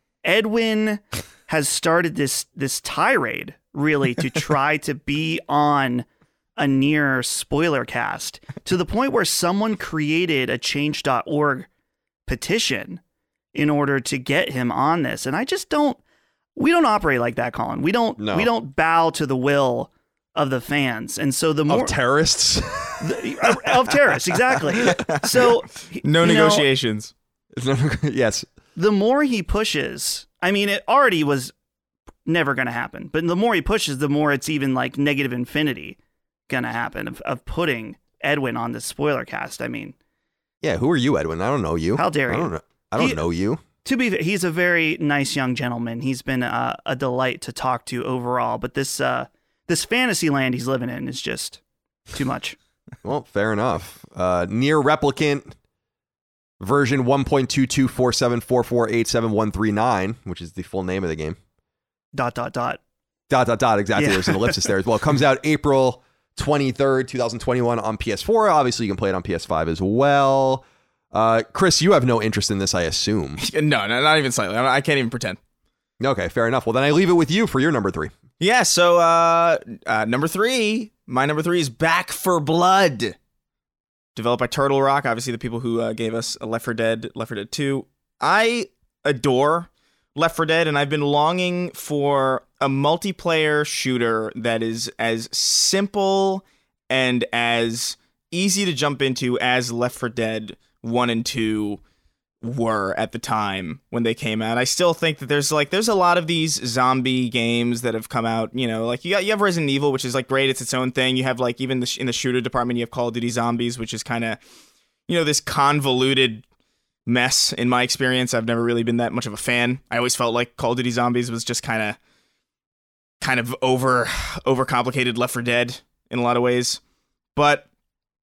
Edwin has started this this tirade really to try to be on a Nier spoiler cast to the point where someone created a change.org petition in order to get him on this. And I just don't we don't operate like that, Colin. We don't no. we don't bow to the will of the fans. And so the more of terrorists the, of terrorists, exactly. So no negotiations. Know, yes. The more he pushes, I mean it already was never going to happen. But the more he pushes, the more it's even like negative infinity gonna happen of, of putting Edwin on the spoiler cast. I mean, yeah, who are you, Edwin? I don't know you. How dare you? I don't know. I don't he, know you. To be, he's a very nice young gentleman. He's been a, a delight to talk to overall. But this uh, this fantasy land he's living in is just too much. well, fair enough. Uh, Nier Replicant version 1.224744874139, which is the full name of the game. Dot dot dot. Dot dot dot. Exactly. Yeah. There's an ellipsis there as well. It comes out April 23rd, 2021 on PS4. Obviously, you can play it on PS5 as well. Uh, Chris, you have no interest in this, I assume. No, no, not even slightly. I can't even pretend. Okay, fair enough. Well, then I leave it with you for your number three. Yeah, so uh, uh, number three, my number three is Back 4 Blood. Developed by Turtle Rock, obviously the people who uh, gave us Left 4 Dead, Left 4 Dead 2. I adore Left 4 Dead, and I've been longing for a multiplayer shooter that is as simple and as easy to jump into as Left 4 Dead 1 and 2 were at the time when they came out. I still think that there's like there's a lot of these zombie games that have come out. You know, like you got you have Resident Evil, which is like great. It's its own thing. You have like even the, in the shooter department, you have Call of Duty Zombies, which is kind of you know this convoluted mess. In my experience, I've never really been that much of a fan. I always felt like Call of Duty Zombies was just kind of kind of over overcomplicated Left 4 Dead in a lot of ways, but